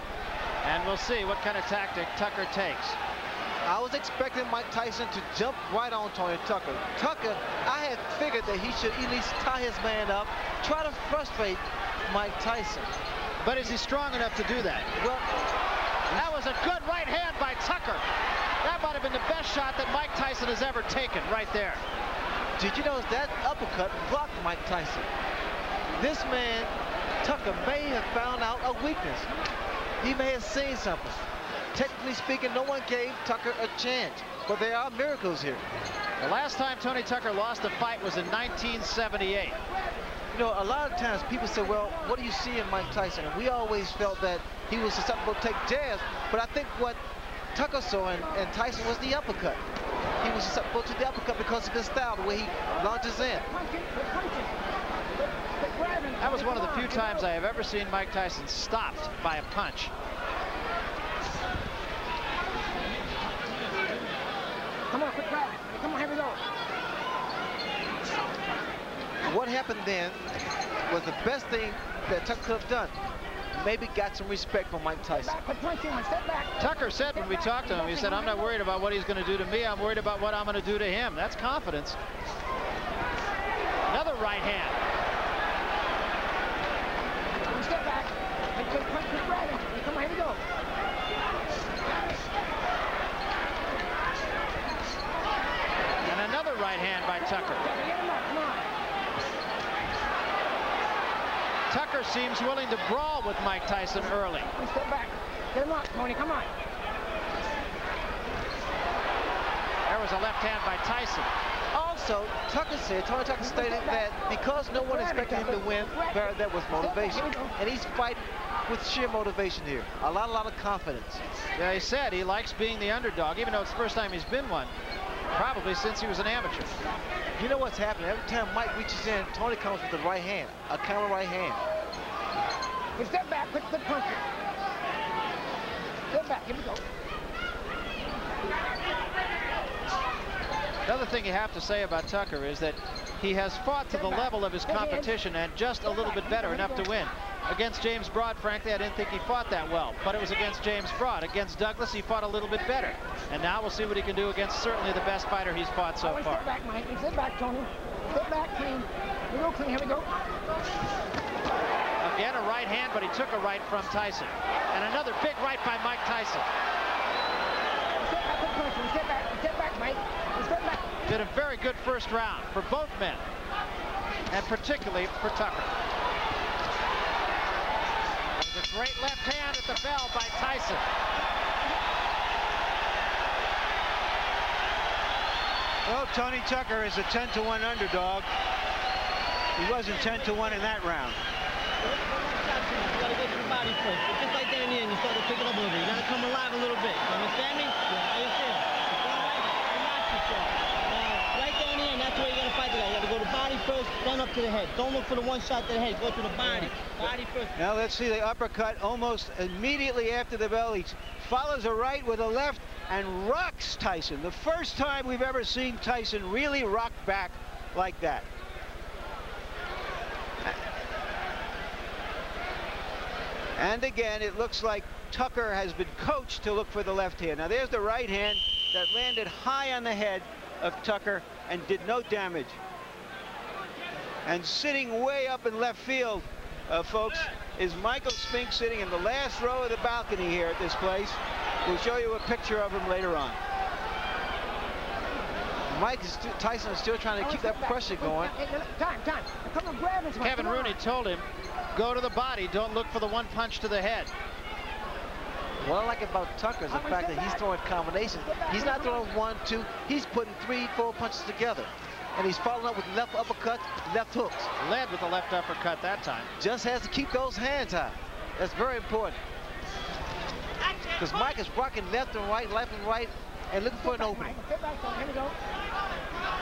And we'll see what kind of tactic Tucker takes. I was expecting Mike Tyson to jump right on Tony Tucker. Tucker, I had figured that he should at least tie his man up, try to frustrate Mike Tyson. But is he strong enough to do that? Well, that was a good right hand by Tucker. That might have been the best shot that Mike Tyson has ever taken right there. Did you notice that uppercut blocked Mike Tyson? This man, Tucker, may have found out a weakness. He may have seen something. Technically speaking, no one gave Tucker a chance. But there are miracles here. The last time Tony Tucker lost a fight was in 1978. You know, a lot of times people say, well, what do you see in Mike Tyson? And we always felt that he was susceptible to take jabs. But I think what Tucker saw in, in Tyson was the uppercut. He was susceptible to the uppercut because of his style, the way he launches in. That was one of the few times I have ever seen Mike Tyson stopped by a punch. Come on, quick grab. Come on, here we go. What happened then was the best thing that Tucker could have done. Maybe got some respect from Mike Tyson. Tucker said when we talked to him, he said, I'm not worried about what he's going to do to me. I'm worried about what I'm going to do to him. That's confidence. Another right hand. Step back. Come on, here we go. And another right hand by Tucker. Tucker seems willing to brawl with Mike Tyson early. Step back. Get him up, Tony. Come on. There was a left hand by Tyson. Also, Tucker said, Tony Tucker stated that because no one expected him to win, that was motivation. And he's fighting with sheer motivation here. A lot, a lot of confidence. Yeah, he said he likes being the underdog, even though it's the first time he's been one. Probably since he was an amateur. You know what's happening? Every time Mike reaches in, Tony comes with the right hand, a counter right hand. You step back, quick, quick punch Step back, here we go. Another thing you have to say about Tucker is that he has fought to the level of his competition and just a little bit better enough to win. Against James Broad, frankly, I didn't think he fought that well, but it was against James Broad. Against Douglas, he fought a little bit better. And now we'll see what he can do against certainly the best fighter he's fought so far. Step back, Mike. Step back, Tony. Step back, clean. We go clean. Here we go. Again, a right hand, but he took a right from Tyson. And another big right by Mike Tyson. Step back, Step back. Step back, Mike. Step back. Did a very good first round for both men, and particularly for Tucker. Great left hand at the bell by Tyson. Well, Tony Tucker is a 10 to 1 underdog. He wasn't 10 to 1 in that round. You gotta go to the body first. Just like there in the end, you start to up a little bit. You gotta come alive a little bit. You understand me? Yeah, I understand. First, then up to the head. Don't look for the one shot to the head. Go to the body. Body first. Now let's see the uppercut almost immediately after the belly. Follows a right with a left and rocks Tyson. The first time we've ever seen Tyson really rock back like that. And again, it looks like Tucker has been coached to look for the left hand. Now there's the right hand that landed high on the head of Tucker and did no damage. And sitting way up in left field, uh, folks, is Michael Spinks sitting in the last row of the balcony here at this place. We'll show you a picture of him later on. Mike is Tyson is still trying to keep that pressure going. Time, time. Come on, grab it. Kevin Rooney told him, go to the body. Don't look for the one punch to the head. What I like about Tucker is the fact that he's throwing combinations. He's not throwing one, two. He's putting three, four punches together and he's following up with left uppercut, left hooks. Led with the left uppercut that time. Just has to keep those hands high. That's very important. Because Mike is rocking left and right, left and right, and looking for an opening.